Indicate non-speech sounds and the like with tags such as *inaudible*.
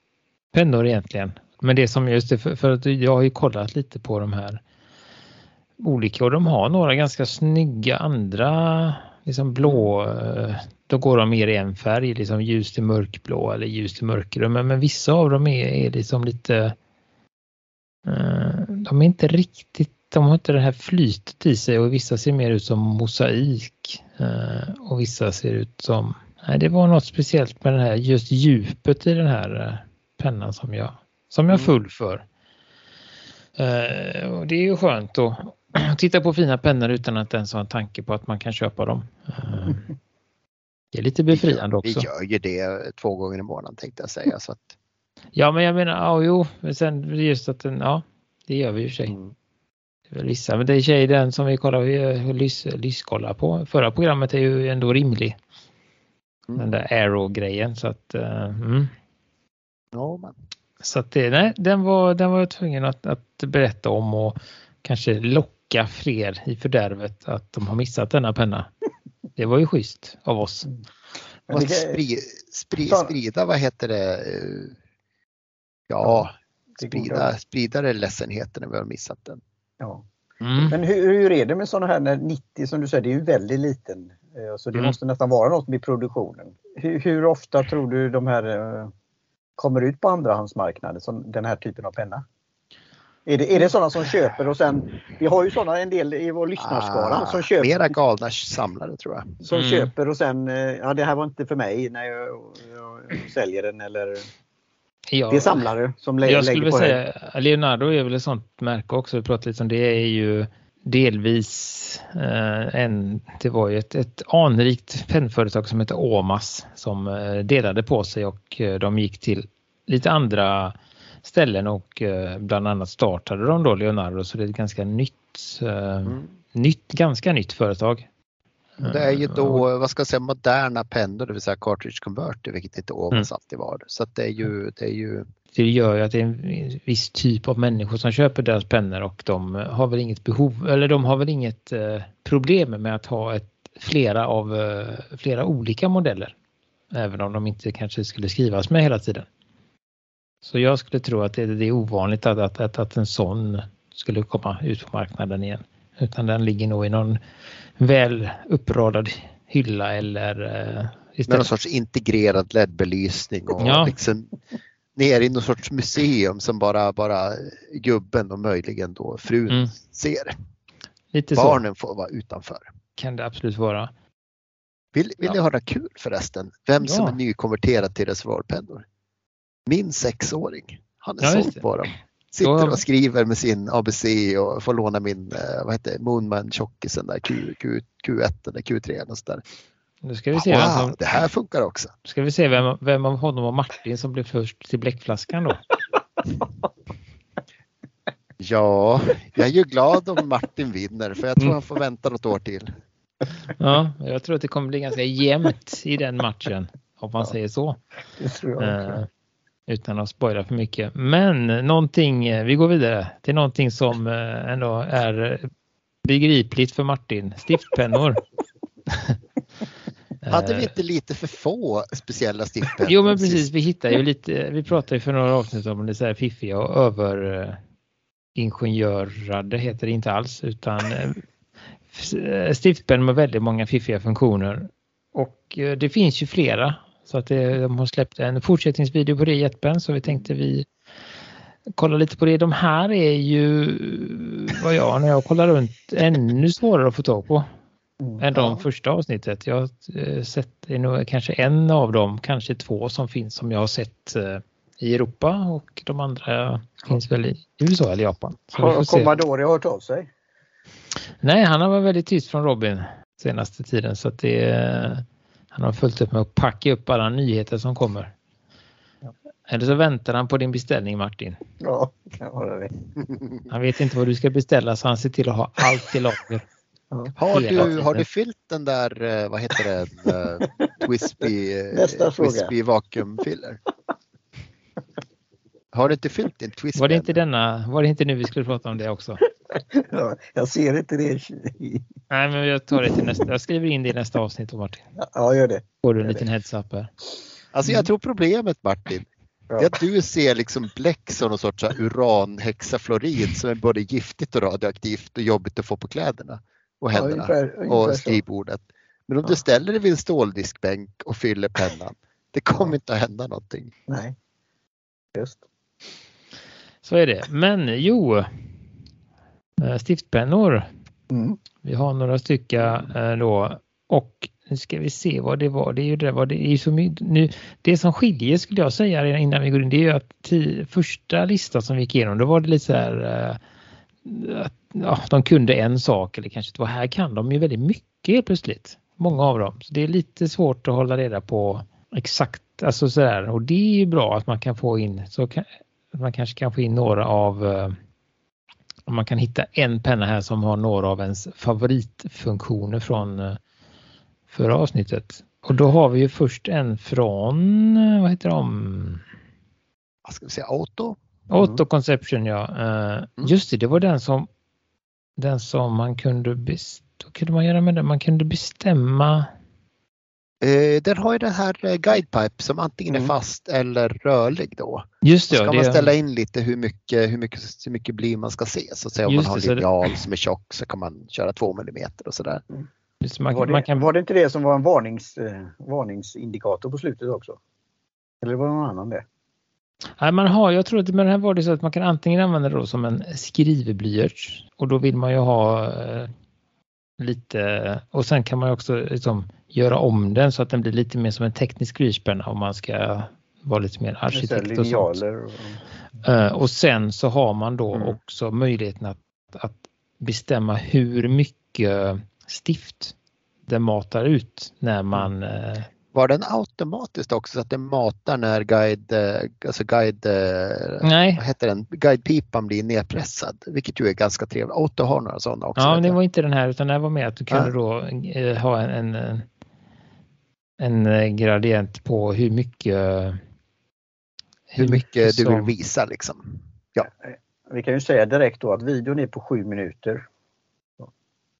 pennor egentligen. Men det som just det, för, för att jag har ju kollat lite på de här olika och de har några ganska snygga andra liksom blå, eh, då går de mer i en färg, liksom ljus till mörkblå eller ljus till mörkgrön. Men, men vissa av dem är, är liksom lite, eh, de är inte riktigt, de har inte det här flytet i sig och vissa ser mer ut som mosaik eh, och vissa ser ut som, nej det var något speciellt med den här, just djupet i den här pennan som jag som jag mm. full för. Uh, och det är ju skönt att *clears throat* titta på fina pennor utan att ens ha en tanke på att man kan köpa dem. Uh, *laughs* det är lite befriande också. Vi gör ju det två gånger i månaden tänkte jag säga. Så att... *laughs* Ja men jag menar, ja jo, men sen just att den, ja det gör vi ju sig. Mm. Vissa, men det är tjej den som vi kollar, vi lys, lyskollar på. Förra programmet är ju ändå rimlig. Mm. Den där Aero-grejen så att uh, mm. Ja, men. Så att det, nej, den, var, den var jag tvungen att, att berätta om och kanske locka fler i fördärvet att de har missat denna penna. Det var ju schysst av oss. Mm. Och spri, spri, sprida, vad heter det? Ja, sprida, sprida det ledsenheten när vi har missat den. Ja. Mm. Men hur, hur, är det med sådana här när 90 som du säger, det är ju väldigt liten. Eh, så det mm. måste nästan vara något med produktionen. Hur, hur ofta tror du de här eh, kommer ut på andrahandsmarknaden, som den här typen av penna? Är det, är det sådana som köper och sen, vi har ju sådana en del i vår lyssnarskara ah, som köper. Mera galna samlare tror jag. Som mm. köper och sen, eh, ja det här var inte för mig när jag, jag, jag säljer den eller Ja, det är samlare som lä jag lägger på säga, det. Leonardo är väl ett sånt märke också, vi pratade lite om det, är ju delvis eh, en, det var ju ett, ett anrikt pennföretag som heter Omas som eh, delade på sig och eh, de gick till lite andra ställen och eh, bland annat startade de då Leonardo så det är ett ganska nytt, eh, mm. nytt ganska nytt företag. Det är ju då, vad ska jag säga, moderna pennor, det vill säga cartridge converter, vilket inte Omas mm. alltid var. Så det är ju, det är ju det gör ju att det är en viss typ av människor som köper deras pennor och de har väl inget behov eller de har väl inget eh, problem med att ha ett, flera av eh, flera olika modeller. Även om de inte kanske skulle skrivas med hela tiden. Så jag skulle tro att det, det är ovanligt att, att, att, att en sån skulle komma ut på marknaden igen. Utan den ligger nog i någon väl uppradad hylla eller uh, istället. Med någon sorts integrerad LED-belysning och ja. liksom ner i någon sorts museum som bara, bara gubben och möjligen då frun mm. ser. Lite Barnen så. får vara utanför. Kan det absolut vara. Vill, vill ja. ni höra kul förresten? Vem ja. som är nykonverterad till reservoarpennor? Min sexåring. Han är ja, såld på dem. Sitter och skriver med sin ABC och får låna min eh, vad heter Moonman tjockisen där Q, Q, Q1 eller Q3 och sådär. Nu ska vi se wow, som, det här funkar också. Ska vi se vem, vem av honom och Martin som blev först till bläckflaskan då? *laughs* ja, jag är ju glad om Martin vinner för jag tror mm. han får vänta något år till. Ja, jag tror att det kommer bli ganska jämnt i den matchen om man ja, säger så. Uh, utan att spoila för mycket. Men någonting, eh, vi går vidare till någonting som uh, ändå är begripligt för Martin. Stiftpennor. *laughs* Hade vi inte lite för få speciella stiftpennor? Jo men precis, vi hittar ju lite, vi pratade ju för några avsnitt om det så här fiffiga och överingenjörade heter det inte alls utan stiftpenn med väldigt många fiffiga funktioner. Och eh, det finns ju flera. Så att det, de har släppt en fortsättningsvideo på det Jetpen så vi tänkte vi kolla lite på det. De här är ju vad jag när jag kollar runt ännu svårare att få tag på. Mm, än de första avsnittet. Jag har sett det är nog kanske en av dem, kanske två som finns som jag har sett eh, i Europa och de andra finns väl i USA eller Japan. Så har Commodore hört av sig? Nej, han har varit väldigt tyst från Robin senaste tiden så att det han har följt upp med att packa upp alla nyheter som kommer. Ja. Eller så väntar han på din beställning Martin. Ja, kan vara det. *laughs* Han vet inte vad du ska beställa så han ser till att ha allt i lager. Ja. Har, du, har du fyllt den där, eh, vad heter det, Twispy, uh, Twispy vakuumfiller? Har du inte fyllt din twist? Var det inte denna, var det inte nu vi skulle prata om det också? Ja, jag ser inte det. Nej, men jag tar det till nästa. Jag skriver in det i nästa avsnitt Martin. Ja, gör det. Får du en liten heads-up här. Alltså jag tror problemet Martin, ja. är att du ser liksom bläck som någon sorts uranhexafluorid som är både giftigt och radioaktivt och jobbigt att få på kläderna och händerna ja, ungefär, ungefär och skrivbordet. Men om ja. du ställer dig vid en ståldiskbänk och fyller pennan, det kommer inte att hända någonting. Nej, just. Så är det. Men jo, stiftpennor. Mm. Vi har några stycken eh, då och nu ska vi se vad det var. Det är ju det, vad det är så nu, Det som skiljer skulle jag säga innan vi går in det är ju att tio, första listan som vi gick igenom då var det lite så här eh, att ja, de kunde en sak eller kanske två. Här kan de ju väldigt mycket helt plötsligt. Många av dem. Så det är lite svårt att hålla reda på exakt alltså sådär och det är ju bra att man kan få in så kan, man kanske kan få in några av eh, om man kan hitta en penna här som har några av ens favoritfunktioner från eh, förra avsnittet. Och då har vi ju först en från, eh, vad heter de? Vad ska vi säga, Auto? Auto Conception ja. Mm. Just det, det var den som den som man kunde, bestämma, kunde man göra med den, man kunde bestämma Eh, den har ju den här eh, guidepipe som antingen mm. är fast eller rörlig då. Just det. Så ska det... man ställa in lite hur mycket, hur mycket, hur mycket bly man ska se. Så att säga, om Just man har en linjal det... som är tjock så kan man köra två millimeter och sådär. Mm. Man, var, det, kan... var det inte det som var en varnings, eh, varningsindikator på slutet också? Eller var det någon annan det? Nej, man har, jag tror att med den här var det så att man kan antingen använda det som en skrivblyerts och då vill man ju ha eh, lite och sen kan man också liksom göra om den så att den blir lite mer som en teknisk blyertspenna om man ska vara lite mer arkitekt och sånt. Och... Uh, och sen så har man då mm. också möjligheten att, att bestämma hur mycket stift den matar ut när man uh, var den automatiskt också så att den matar när guide, eh, alltså guide, Nej. Vad heter den, guidepipan blir nedpressad, vilket ju är ganska trevligt. Auto har några sådana också. Ja, men det var inte den här utan det var med att du kunde ja. då ha en, en, en gradient på hur mycket hur, hur mycket som... du vill visa liksom. Ja. Vi kan ju säga direkt då att videon är på sju minuter.